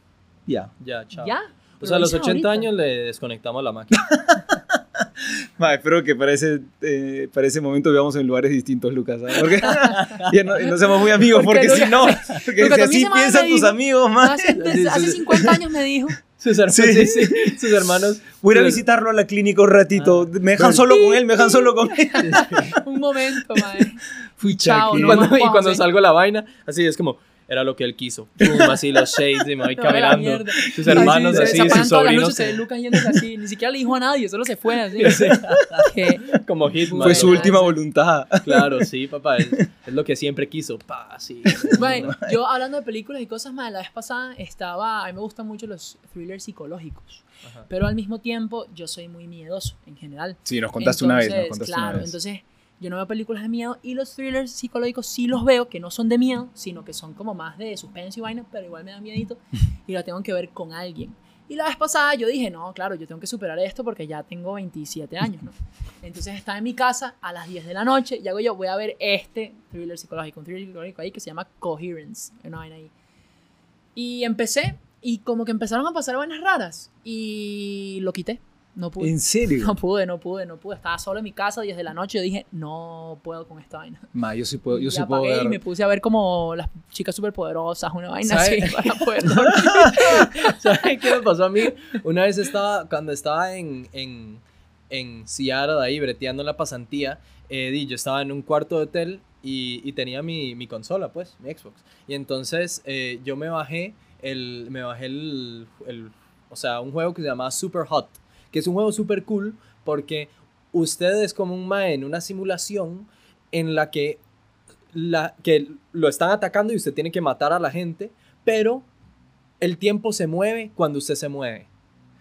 Ya. Ya, chao. Ya. O pero sea, a lo los dices 80 ahorita. años le desconectamos la máquina. Ma, espero que para ese, eh, para ese momento vivamos en lugares distintos, Lucas. ¿sabes? Porque ya no, no seamos muy amigos, Porque porque, si no, porque Lucas, si a mí se así me piensan había tus ido. amigos, más. Hace, desde hace 50 años me dijo. Sus hermanos. Sí, Sí. sí, Sus hermanos. Voy a ir a sus- visitarlo a la clínica un ratito. Ah. me dejan solo con él, me dejan solo con él. Un momento, madre. Fui Chao, Y no, cuando, no, y cuando sí. salgo la vaina, así es como, era lo que él quiso. Pum, así los shades y me voy No, a la caminando. mierda. Sus hermanos se- así, se apagan sus todas las sobrinos luces, se ve Lucas yéndose así. Ni siquiera le dijo a nadie, solo se fue así. Sí. Que- como Hitman. Fue su Madre, última sí. voluntad. Claro, sí, papá. Es, es lo que siempre quiso. Pa, sí. Bueno, yo hablando de películas y cosas más, la vez pasada estaba. A mí me gustan mucho los thrillers psicológicos. Ajá. Pero al mismo tiempo, yo soy muy miedoso en general. Sí, nos Entonces, claro, entonces yo no veo películas de miedo y los thrillers psicológicos sí los veo, que no son de miedo, sino que son como más de suspenso y vaina, pero igual me da miedito y la tengo que ver con alguien. Y la vez pasada yo dije, no, claro, yo tengo que superar esto porque ya tengo 27 años, ¿no? Entonces estaba en mi casa a las 10 de la noche y hago yo, voy a ver este thriller psicológico, un thriller psicológico ahí que se llama Coherence, una vaina ahí. Y empecé y como que empezaron a pasar vainas raras y lo quité, no pude. ¿En No serio? pude, no pude, no pude. Estaba solo en mi casa 10 de la noche. Yo dije, no puedo con esta vaina. Ma, yo sí puedo, yo y sí puedo apagué y me ver. puse a ver como las chicas superpoderosas, una vaina ¿Sabe? así para poder dormir. ¿Sabes qué me pasó a mí? Una vez estaba, cuando estaba en, en, en Seattle, ahí breteando en la pasantía, eh, di, yo estaba en un cuarto de hotel y, y tenía mi, mi consola, pues, mi Xbox. Y entonces eh, yo me bajé, el, me bajé el, el- o sea, un juego que se llamaba Super Hot, que es un juego super cool porque usted es como un mae en una simulación en la que, la, que lo están atacando y usted tiene que matar a la gente, pero el tiempo se mueve cuando usted se mueve.